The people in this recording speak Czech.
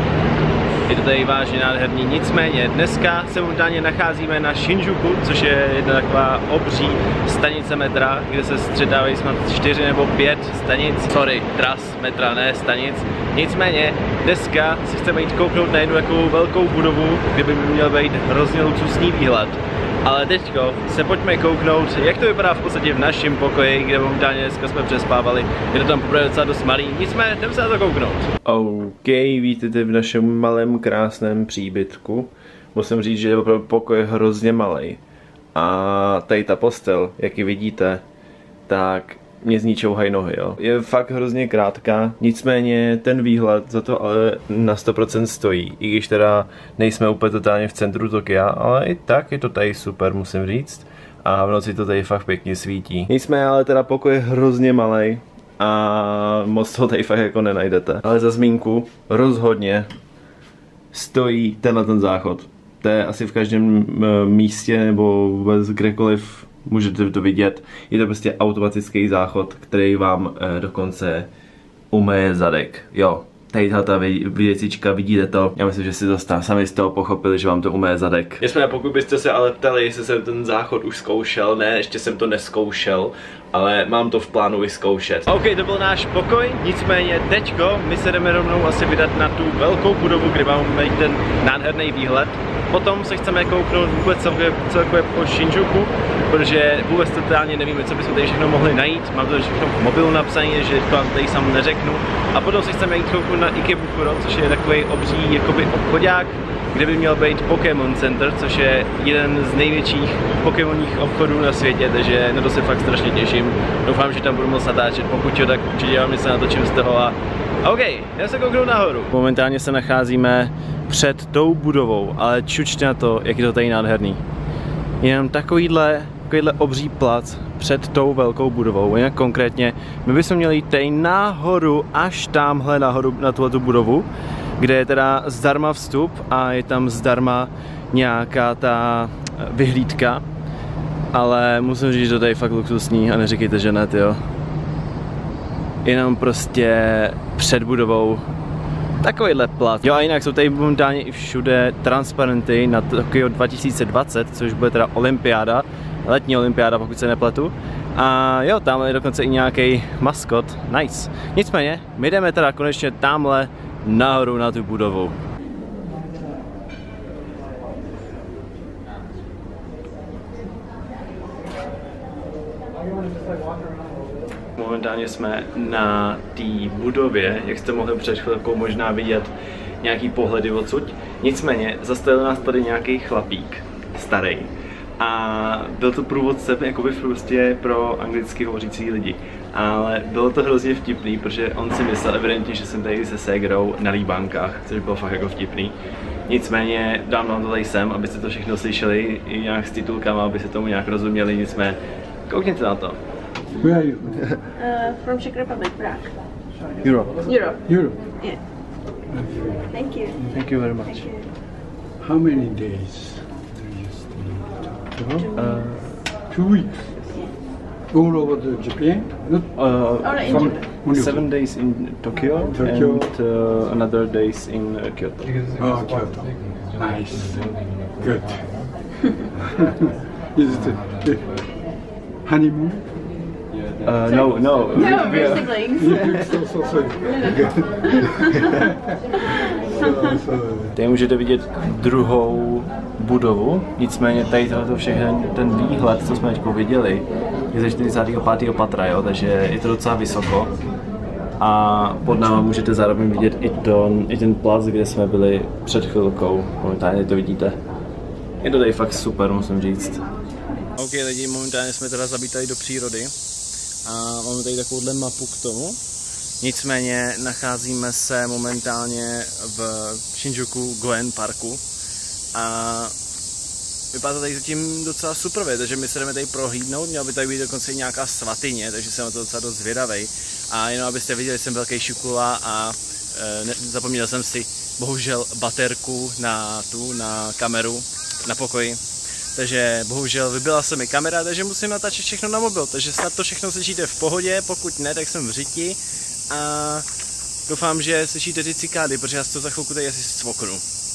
je to tady vážně nádherný. Nicméně dneska se momentálně nacházíme na Shinjuku, což je jedna taková obří stanice metra, kde se středávají snad čtyři nebo pět stanic, sorry, tras metra, ne stanic. Nicméně dneska si chceme jít kouknout na jednu takovou velkou budovu, kde by měl být hrozně luxusní výhled. Ale teďko se pojďme kouknout, jak to vypadá v podstatě v našem pokoji, kde momentálně dneska jsme přespávali. Je to tam poprvé docela dost malý, nicméně jdeme se na to kouknout. OK, vítejte v našem malém krásném příbytku. Musím říct, že je opravdu pokoj hrozně malý. A tady ta postel, jak ji vidíte, tak mě z ní čouhají nohy, jo. Je fakt hrozně krátká, nicméně ten výhled za to ale na 100% stojí, i když teda nejsme úplně totálně v centru Tokia, ale i tak je to tady super, musím říct. A v noci to tady fakt pěkně svítí. Nicméně ale teda pokoj je hrozně malý a moc toho tady fakt jako nenajdete. Ale za zmínku rozhodně stojí tenhle ten záchod. To je asi v každém místě nebo vůbec kdekoliv můžete to vidět. Je to prostě automatický záchod, který vám eh, dokonce umeje zadek. Jo, tady ta věcička, vidíte to, já myslím, že si to stá, sami z toho pochopili, že vám to umeje zadek. Jsme, pokud byste se ale ptali, jestli jsem ten záchod už zkoušel, ne, ještě jsem to neskoušel, ale mám to v plánu vyzkoušet. OK, to byl náš pokoj, nicméně teďko my se jdeme rovnou asi vydat na tu velkou budovu, kde máme ten nádherný výhled. Potom se chceme kouknout vůbec celkově, celkově po Shinjuku, protože vůbec totálně nevíme, co bychom tady všechno mohli najít. Mám to všechno v mobilu napsané, že to vám tady sám neřeknu. A potom se chceme jít kouknout na Ikebukuro, což je takový obří jakoby obchodák, kde by měl být Pokémon Center, což je jeden z největších Pokémonních obchodů na světě, takže na to se fakt strašně těším. Doufám, že tam budu moc natáčet, pokud jo, tak určitě vám něco natočím z toho a OK, já se kouknu nahoru. Momentálně se nacházíme před tou budovou, ale čučte na to, jak je to tady nádherný. Jenom takovýhle, takovýhle obří plac před tou velkou budovou. Jinak konkrétně, my bychom měli jít tady nahoru, až tamhle nahoru na tuhle budovu, kde je teda zdarma vstup a je tam zdarma nějaká ta vyhlídka. Ale musím říct, že to tady je fakt luxusní a neříkejte, že ne, jo. Jenom prostě před budovou takovýhle plat. Jo a jinak jsou tady momentálně i všude transparenty na Tokyo 2020, což bude teda olympiáda, letní olympiáda, pokud se nepletu. A jo, tam je dokonce i nějaký maskot, nice. Nicméně, my jdeme teda konečně tamhle nahoru na tu budovu. Momentálně jsme na té budově, jak jste mohli před chvilkou možná vidět nějaký pohledy odsud. Nicméně zastavil nás tady nějaký chlapík, starý. A byl to průvodce jakoby prostě pro anglicky hovořící lidi. Ale bylo to hrozně vtipný, protože on si myslel evidentně, že jsem tady se ségrou na líbánkách, což bylo fakt jako vtipný. Nicméně dám vám to tady sem, abyste to všechno slyšeli i nějak s titulkama, aby se tomu nějak rozuměli, nicméně koukněte na to. Where are you? Uh, from Czech Republic, Prague. Europe. Europe. Europe. Yeah. Thank you. Thank you very much. How many days do you stay? Uh, Two weeks. All over the Japan? Not uh, Only in from Japan. seven days in Tokyo, Tokyo. and uh, another days in uh, Kyoto. Oh, Kyoto. Nice. Good. Is it the honeymoon? Uh, no, no. No, we we're siblings. Tady můžete vidět druhou budovu, nicméně tady tohoto všechno, ten výhled, co jsme teď viděli, je ze 45. patra, jo, takže je to docela vysoko. A pod náma můžete zároveň vidět i, to, i ten plac, kde jsme byli před chvilkou. Momentálně to vidíte. Je to tady fakt super, musím říct. OK lidi, momentálně jsme teda zabítali do přírody a máme tady takovouhle mapu k tomu. Nicméně nacházíme se momentálně v Shinjuku Goen Parku a vypadá to tady zatím docela super, takže my se jdeme tady prohlídnout, měla by tady být dokonce nějaká svatyně, takže jsem na to docela dost zvědavej. A jenom abyste viděli, jsem velký šukula a e, ne, zapomněl jsem si bohužel baterku na tu, na kameru, na pokoji. Takže bohužel vybila se mi kamera, takže musím natáčet všechno na mobil, takže snad to všechno slyšíte v pohodě, pokud ne, tak jsem v řiti a doufám, že slyšíte ty cikády, protože já si to za chvilku tady asi svoknu.